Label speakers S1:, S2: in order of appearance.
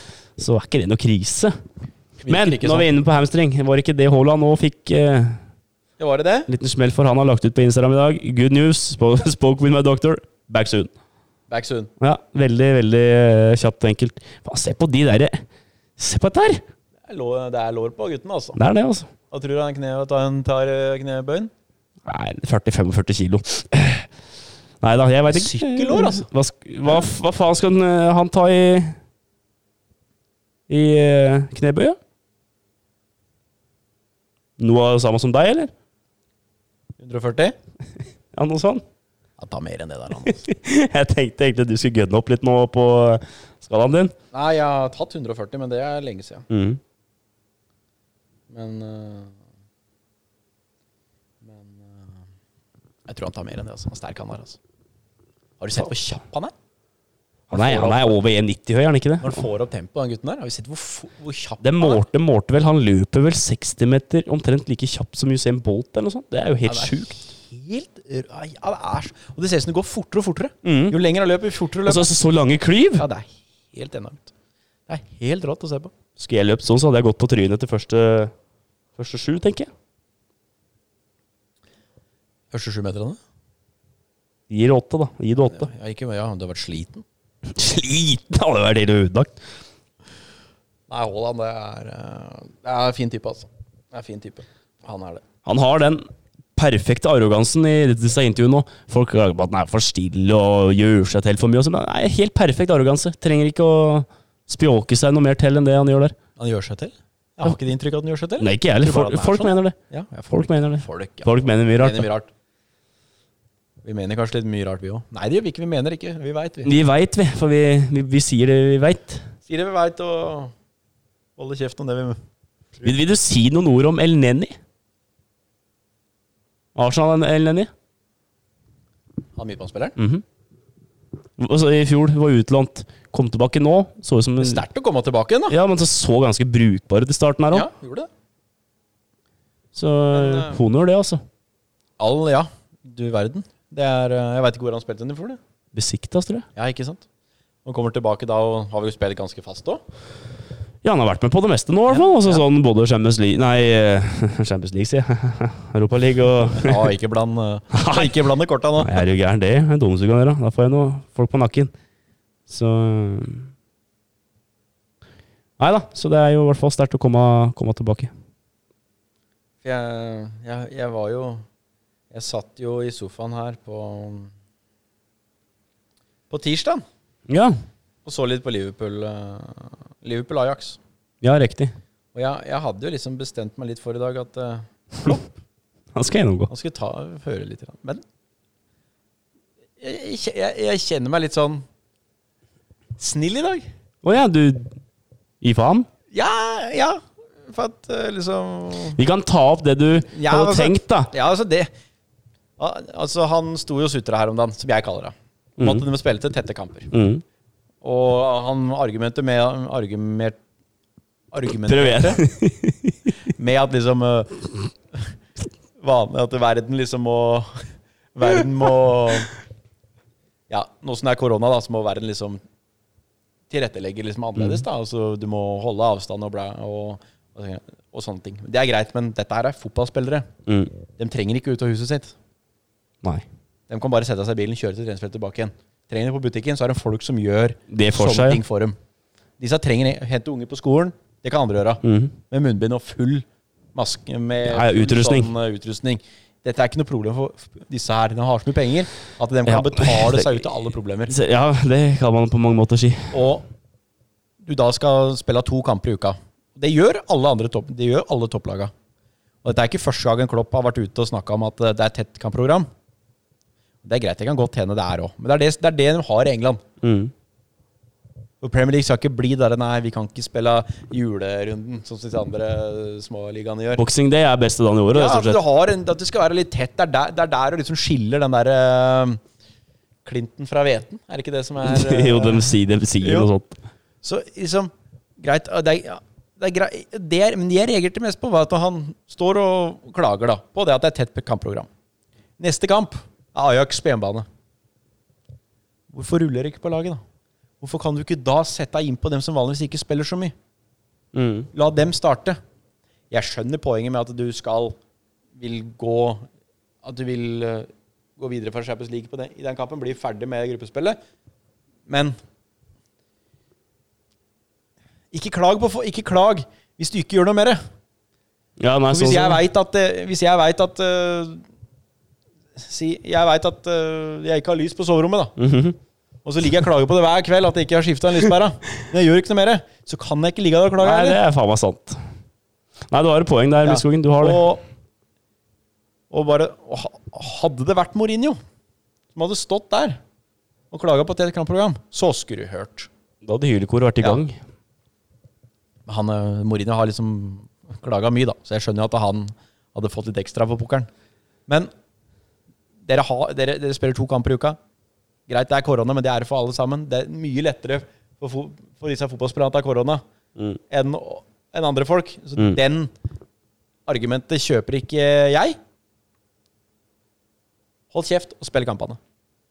S1: Så er ikke det noe krise.
S2: virker
S1: Men
S2: ikke
S1: når vi
S2: sånn.
S1: er inne på hamstring, var ikke det Haaland nå fikk eh,
S2: Ja, Var det det?
S1: liten smell for? Han har lagt ut på Instagram i dag. Good news. sp- Spoke with my doctor. Back soon.
S2: Back soon.
S1: Ja, veldig, veldig eh, kjapt og enkelt. Faen, se på de derre Se på dette her!
S2: Det er lår- Det er lår på gutten, altså.
S1: Det er det, altså.
S2: Hva tror du han kne, at han tar eh, knebøyen?
S1: Nei, 40-45 kilo. Nei da, jeg veit ikke.
S2: Sykkelår, altså.
S1: Hva, sk- hva, f- hva faen skal han, eh, han ta i I eh, knebøyet? Noe av det samme som deg, eller?
S2: 140?
S1: Ja, noe sånt?
S2: Han tar mer enn det der, han. Altså.
S1: Jeg tenkte egentlig du skulle gunne opp litt nå på eh, skalaen din.
S2: Nei, jeg har tatt 140, men det er lenge siden.
S1: Mm.
S2: Men eh, Men eh, jeg tror han tar mer enn det, altså. Han er sterk, han der, altså. Har du sett hvor kjapp han er?
S1: Han, er, han er over 1,90 høy, er han ikke det?
S2: Når han får opp tempoet, den gutten der. Har du sett hvor, f- hvor kjapp
S1: Det
S2: han er?
S1: målte, målte vel, Han løper vel 60 meter omtrent like kjapt som Usain Bolt eller noe sånt. Det er jo helt
S2: Ja, det er
S1: sjukt.
S2: Helt r- Ja, det er så Og det ser ut som det går fortere og fortere.
S1: Mm.
S2: Jo lenger han løper, jo fortere løper
S1: Altså, så så lange klyv!
S2: Ja, det er helt enormt. Det er helt rått å se på.
S1: Skulle jeg løpt sånn, så hadde jeg gått på trynet til første, første sju, tenker jeg.
S2: Første sju meterne?
S1: Gi det åtte, da. Gi det åtte.
S2: Ja, ikke, ja, du har vært sliten?
S1: Sliten! Ja, det var det du ødelagt.
S2: Nei, Haaland, det er eh, Det er en fin type, altså. Det er en fin type. Han er det.
S1: Han har den perfekte arrogansen i disse intervjuene nå. Folk klager på at han er for stille og gjør seg til for mye. Og sånn. Nei, helt perfekt arroganse. Trenger ikke å spjåke seg noe mer til enn det han gjør der.
S2: Han gjør seg til? Jeg har ikke det inntrykket at han gjør seg til.
S1: Nei, ikke jeg heller.
S2: Tror
S1: Folk,
S2: bare at han er
S1: folk
S2: sånn.
S1: mener det.
S2: Ja, ja, folk,
S1: Folk mener det.
S2: folk, ja.
S1: Folk mener mye rart.
S2: mener
S1: da.
S2: mye rart. Vi mener kanskje litt mye rart, vi òg. Nei, det gjør vi ikke. Vi mener ikke. Vi veit, vi.
S1: Vi veit, vi. For vi, vi, vi sier det vi veit.
S2: Sier det vi veit, og holder kjeft om det vi
S1: Vil, vil du si noen ord om El Neni? Arsenal El Neni?
S2: Han midtbanespilleren.
S1: Mhm. altså, I fjor var utlånt. Kom tilbake nå. Så ut som en,
S2: Det er Sterkt å komme tilbake igjen, da.
S1: ja, men så, så ganske brukbar ut i starten her òg.
S2: Ja, gjorde det.
S1: Så
S2: Men, eh,
S1: honnør det, altså.
S2: All, ja. Du verden. Det er eh, Jeg veit ikke hvor han spilte den i fjor, det.
S1: Besiktas, tror jeg.
S2: Ja, ikke sant? Og kommer tilbake da, og har vi jo spilt ganske fast òg.
S1: Ja, han har vært med på det meste nå, i hvert fall. Altså, sånn, både Champions League Nei, eh, Champions League, sier jeg. Europa League og
S2: Ja, ikke bland eh, Ikke bland det korta nå.
S1: Nei, er du gæren, det er det dummeste du kan gjøre. Da får jeg noe folk på nakken. Så Nei da, så det er jo i hvert fall sterkt å komme, komme tilbake.
S2: Jeg, jeg, jeg var jo Jeg satt jo i sofaen her på På tirsdag
S1: Ja,
S2: og så litt på Liverpool eh, Liverpool Ajax.
S1: ja riktig.
S2: Og jeg, jeg hadde jo liksom bestemt meg litt for i dag at eh,
S1: Han skal gjennomgå.
S2: han skulle ta høre litt. grann. Men jeg, jeg, jeg kjenner meg litt sånn snill i dag.
S1: Å ja, du Gi faen?
S2: Ja, ja. For at eh, liksom
S1: Vi kan ta opp det du
S2: Ja,
S1: hadde
S2: altså-
S1: tenkt, da.
S2: Ja, altså det Al- Altså Han sto jo og sutra her om dagen, som jeg kaller det. Om at de må spille til tette kamper.
S1: Mm.
S2: Og han argumenterte med argument,
S1: Prøv
S2: Argumenterte
S1: igjen.
S2: med at liksom øh, Vanlig at verden liksom må Verden må Ja, nå som det er korona, da, så må verden liksom tilrettelegge liksom annerledes. da Altså Du må holde avstand og, bla, og, og, og sånne ting. Det er greit, men dette her er fotballspillere.
S1: Mm.
S2: De trenger ikke ut av huset sitt.
S1: Nei.
S2: De kan bare sette seg i bilen, kjøre til treningsfeltet tilbake igjen. Trenger de på butikken, så er det folk som gjør
S1: Det for
S2: sånne
S1: seg, ja.
S2: ting for dem. Disse trenger hente unger på skolen. Det kan andre gjøre. Med munnbind og full maske med
S1: Mhm. Ja, ja,
S2: full
S1: utrustning.
S2: Sånn, eh, utrustning. Dette er ikke noe problem for f- disse her. De har så mye penger at de kan
S1: Ja.
S2: betale seg ut av alle problemer.
S1: Så, ja, det kan man på mange måter si.
S2: Og du da skal spille to kamper i uka. Det gjør alle andre topp, det gjør alle topplaga. Og dette er ikke første gangen Klopp har vært ute og snakka om at eh, det er tett kampprogram. Det er greit, det kan godt hende det er òg. Men det er det, det er det de har i England.
S1: Mm.
S2: For Premier League skal ikke bli der nei, vi kan ikke spille julerunden, sånn som de andre småligaene gjør.
S1: Boxing Day er beste dagen i året,
S2: Ja,
S1: stort
S2: at,
S1: sett.
S2: du har en, at du skal være litt tett. Det er der, det er der du liksom skiller den derre Clinton fra hveten. Er det ikke det som er eh,
S1: jo, de sier, de sier
S2: Jo.
S1: noe sånt.
S2: Så liksom Greit. ah, Det er, ja, det er grei, det er, men jeg reagerte mest på var at han står og klager da, på det at det er tett kampprogram. Neste kamp er Ajax på hjemmebane. Hvorfor ruller du ikke på laget, da? Hvorfor kan du ikke da sette deg inn på dem som vanligvis ikke spiller så mye?
S1: Mm.
S2: La dem starte. Jeg skjønner poenget med at du skal vil gå At du vil eh, gå videre fra Champions League på det, i den kampen. Bli ferdig med gruppespillet. Men ikke klag, på, fo- ikke klag hvis du ikke gjør noe mer.
S1: Ja, nei,
S2: For
S1: sånn,
S2: Hvis jeg
S1: sånn.
S2: veit at, eh, hvis jeg vet at eh, Si jeg veit at eh, jeg ikke har lys på soverommet, da.
S1: Mhm.
S2: Og så ligger jeg og klager på det hver kveld at jeg ikke har skifta en lyspære. Men jeg gjør ikke noe mer. Så kan jeg ikke ligge der og klage.
S1: Nei,
S2: heller.
S1: det er faen meg sant. Nei, du har et poeng der,
S2: Ja.
S1: Midtskogen. Du har det.
S2: Og, og bare og ha- Hadde det vært Mourinho som hadde stått der og klaga på et helt kampprogram, så skulle du hørt.
S1: Da hadde hylekor vært i
S2: Ja.
S1: gang.
S2: Men Han, eh, Mourinho har liksom klaga mye, da, så jeg skjønner jo at han hadde fått litt ekstra for pokeren. Men dere, har, dere, dere spiller to kamper i uka. Greit, det er korona, men det er det for alle sammen. Det er mye lettere for, fo- for disse fotballspillerne at det er korona
S1: Mm.
S2: enn enn andre folk. Så
S1: Mm.
S2: den argumentet kjøper ikke jeg. Hold kjeft og spill kampene.